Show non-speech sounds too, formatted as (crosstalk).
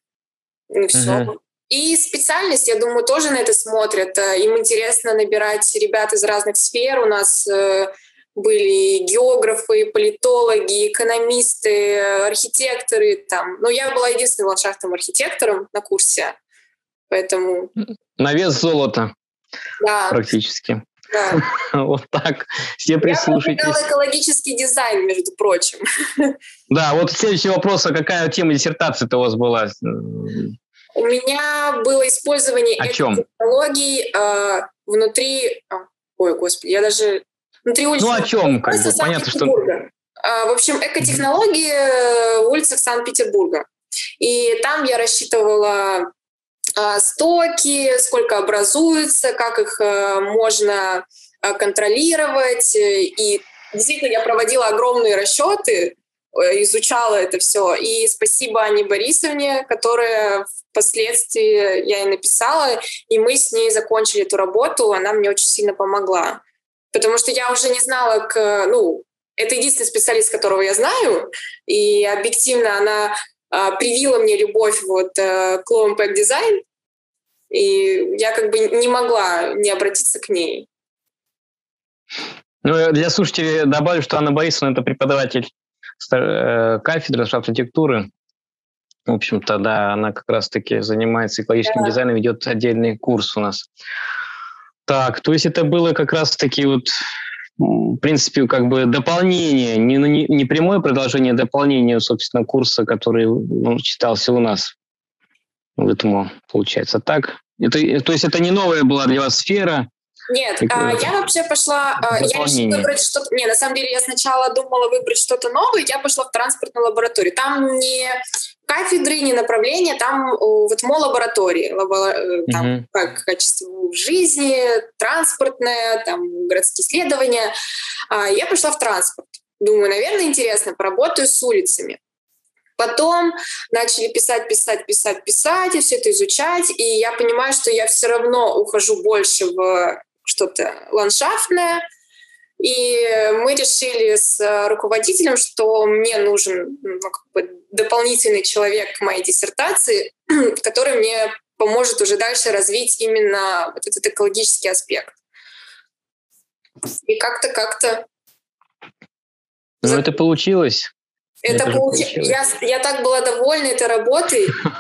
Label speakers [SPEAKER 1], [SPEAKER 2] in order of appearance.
[SPEAKER 1] И все. Угу. И специальность, я думаю, тоже на это смотрят. Э, им интересно набирать ребят из разных сфер. У нас э, были географы, политологи, экономисты, архитекторы. Там. Но я была единственным ландшафтным архитектором на курсе, поэтому...
[SPEAKER 2] На вес золота
[SPEAKER 1] да.
[SPEAKER 2] практически. Да. (laughs) Вот так. Все прислушайтесь.
[SPEAKER 1] Я экологический дизайн, между прочим. (laughs)
[SPEAKER 2] Да, вот следующий вопрос. А какая тема диссертации-то у вас была?
[SPEAKER 1] У меня было использование
[SPEAKER 2] о чем?
[SPEAKER 1] технологий э, внутри... А, ой, господи, я даже... Внутри
[SPEAKER 2] улицы... Ну, о чем? Как бы, понятно, что...
[SPEAKER 1] А, в общем, экотехнологии в улицах Санкт-Петербурга. И там я рассчитывала а, стоки, сколько образуется, как их э, можно э, контролировать. И действительно, я проводила огромные расчеты, э, изучала это все. И спасибо Ане Борисовне, которая впоследствии я ей написала, и мы с ней закончили эту работу. Она мне очень сильно помогла. Потому что я уже не знала, к, ну, это единственный специалист, которого я знаю, и объективно она а, привила мне любовь вот к Low Impact Design, и я как бы не могла не обратиться к ней.
[SPEAKER 2] Ну, для слушателей добавлю, что Анна Борисовна – это преподаватель э, кафедры архитектуры. В общем-то, да, она как раз-таки занимается экологическим да. дизайном, ведет отдельный курс у нас. Так, то есть это было как раз-таки вот в принципе, как бы дополнение, не, не, не прямое продолжение, а дополнение, собственно, курса, который ну, читался у нас в этому, получается так. Это, то есть это не новая была для вас сфера,
[SPEAKER 1] нет, а, я вообще пошла, а, я решила выбрать что-то, не, на самом деле я сначала думала выбрать что-то новое, я пошла в транспортную лабораторию. Там не кафедры, не направления, там вот мо лаборатории, э, там угу. как качество жизни, транспортное, там городские исследования. А, я пошла в транспорт. Думаю, наверное, интересно, поработаю с улицами. Потом начали писать, писать, писать, писать, и все это изучать. И я понимаю, что я все равно ухожу больше в что-то ландшафтное. И мы решили с руководителем, что мне нужен ну, как бы дополнительный человек к моей диссертации, (clears throat) который мне поможет уже дальше развить именно вот этот экологический аспект. И как-то, как-то...
[SPEAKER 2] Ну, это получилось.
[SPEAKER 1] Это, получилось. Я, я так была довольна этой работой.